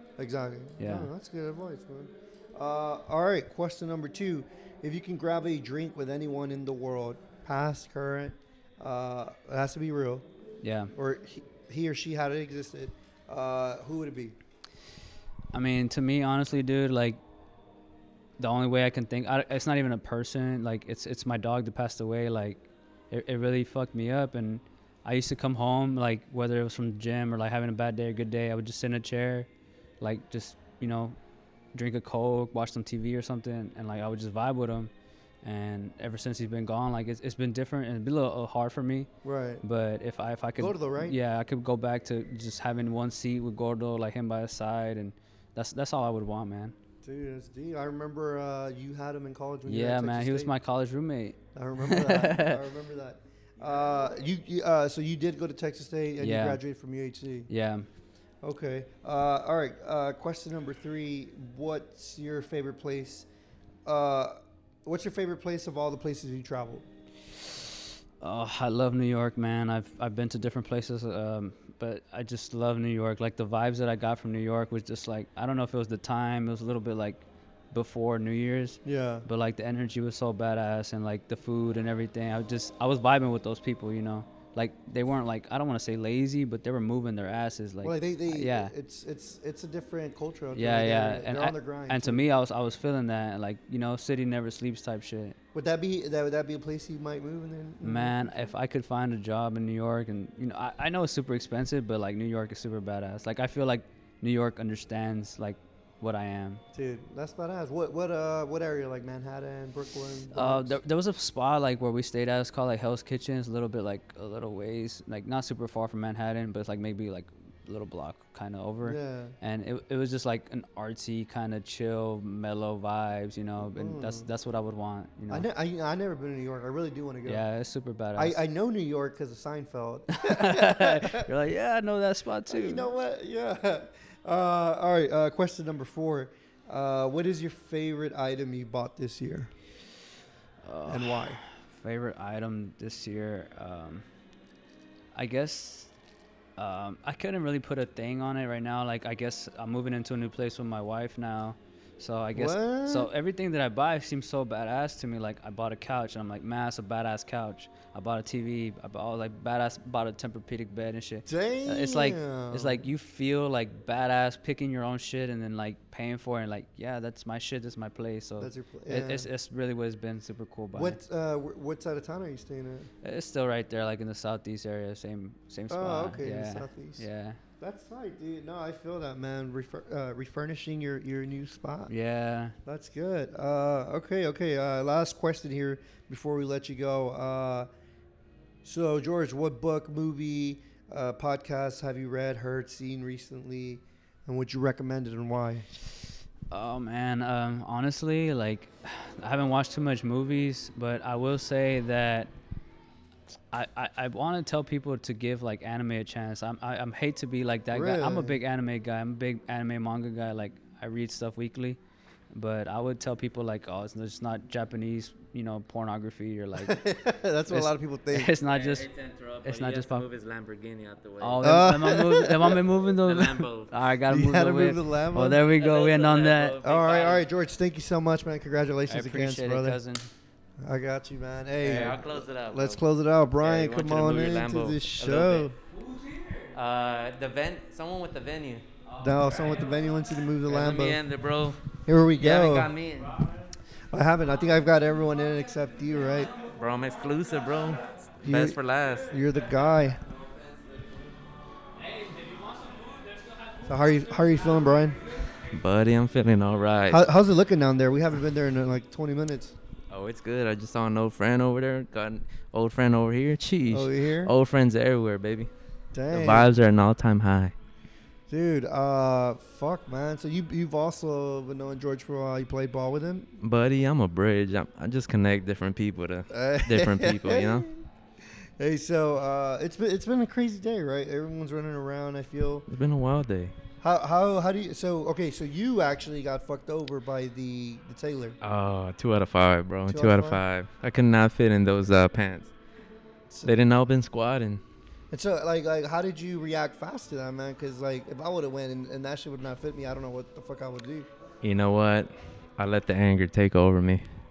Exactly. Yeah. No, that's good advice, man. Uh, all right. Question number two: If you can grab a drink with anyone in the world, past, current, uh, it has to be real, Yeah. or he, he or she had it existed. Uh, who would it be? I mean, to me, honestly, dude, like the only way I can think, I, it's not even a person. Like it's it's my dog that passed away. Like it, it really fucked me up, and I used to come home like whether it was from the gym or like having a bad day or good day, I would just sit in a chair, like just you know, drink a coke, watch some TV or something, and like I would just vibe with him. And ever since he's been gone, like it's, it's been different and it's been a little uh, hard for me. Right. But if I if I could Gordo, right? Yeah, I could go back to just having one seat with Gordo, like him by his side, and that's that's all I would want, man. Dude, that's deep. I remember uh, you had him in college. When you were yeah, at man. Texas He was State. my college roommate. I remember that. I remember that. Uh, you you, uh, so you did go to Texas State and Yeah. you graduated from UHC. Yeah. Okay. Uh, all right. Uh, question number three. What's your favorite place? Uh, what's your favorite place of all the places you traveled? Oh, I love New York, man. I've I've been to different places, um, but I just love New York. Like the vibes that I got from New York was just like I don't know if it was the time. It was a little bit like before New Year's, Yeah. but like the energy was so badass and like the food and everything i was just i was vibing with those people you know like they weren't like i don't want to say lazy but they were moving their asses like uh, Well, they, they yeah. It's it's it's a different culture. out there. yeah They're- yeah They're, and, on I- their grind. and to me i was i was feeling that like you know city never sleeps type shit would that be that would that be a place you might move and then? man if i could find a job in new york and you know I, I know it's super expensive but like new york is super badass like i feel like new york understands like what I am. Dude, that's badass. What what uh what area like Manhattan, Brooklyn? Uh, Bronx? there, there was a spot like where we stayed at. It's called like Hell's Kitchen. It's a little bit like a little ways, like not super far from Manhattan, but it's like maybe like a little block kind of over. Yeah. And it, it was just like an artsy kind of chill, mellow vibes, you know. And that's Mm. that's what I would want, you know. I, ne- I I never been to New York. I really do want to go. yeah, it's super badass. I, I know New York because of Seinfeld. You're like, yeah, I know that spot too. you know what? Yeah. Uh, all right. Uh, question number four. Uh, what is your favorite item you bought this year, Uh, and why? favorite item this year um i guess um i couldn't really put a thing on it right now like i guess i'm moving into a new place with my wife now so i guess so What? everything that i buy seems so badass to me like i bought a couch and i'm like man that's a badass couch i bought a tv i bought like badass bought a tempur-pedic bed and shit Uh, it's like Damn. it's like you feel like badass picking your own shit and then like paying for it and like yeah that's my shit that's my place so That's your pla- it- yeah. it's, it's really what has been super cool about it. What uh, wh- what side of town are you staying at? It's still right there, like in the southeast area, same same spot. Oh, okay, in yeah. the southeast. Yeah, That's tight, dude. No, I feel that, man. Refur- uh, refurnishing your, your new spot. yeah. That's good. Uh, okay, okay. Uh, last question here before we let you go. Uh, so, George, what book, movie, uh, podcast have you read, heard, seen recently, and would you recommend it and why? Oh man, um, honestly, like I haven't watched too much movies, but I will say that I I, I want to tell people to give like anime a chance. I'm I, I'm hate to be like that guy. I'm a Really? big anime guy. I'm a big anime manga guy. Like I read stuff weekly. But I would tell people like, oh, it's it's not Japanese, you know, pornography or like. That's what a it's- lot of people think. It's not just. Hate to interrupt, but it's he not has just to pop- move his Lamborghini out the way. Oh, Uh, am I moving? Am I been moving the? The Lambo. All right, gotta You move gotta the whip. move the Lambo. Oh, there we Yeah, go. that's In the on Lambo. that. all right, body. all right, George. Thank you so much, man. I Congratulations again, appreciate it, brother. eh, cousin. I got you, man. Hey, Hey, I'll close it out. let's bro. close it out. we Brian, want come you to on move your into Lambo this a little show. bit. Uh, the ven- someone with the venue. No, someone with the venue wants you to move the Let me Lambo. end it, bro. Here we You haven't go. got me in. I haven't. I think I've got everyone in except you, right? Bro, I'm exclusive, bro. You- Best for last. You're the guy. So how are you? How are you feeling, Brian? Buddy, I'm feeling all right. How, how's it looking down there? We haven't been there in uh, like 20 minutes. oh, it's good. I just saw an old friend over there. Got an old friend over here. Cheese. Over here, Old friends everywhere, baby. dang, Oh, The vibes are at an all-time high. dude. Uh, fuck, man. So you you've also been knowing George for a while. You played ball with him. Buddy, I'm a bridge. I'm, I just connect different people to Uh, different people, you know? Hey, so uh, it's been it's been a crazy day, right? Everyone's running around. I feel. It's been a wild day. How how how do you? So okay, so you actually got fucked over by the the tailor. Oh, two out of five, bro. Two Two, out out of of five. I could not fit in those uh, pants. So- They didn't open squatting. And so, like, like, how did you react fast to that, man? Because, like, if I would have went and, and that shit would not fit me, I don't know what the fuck I would do. You know what? I let the anger take over me.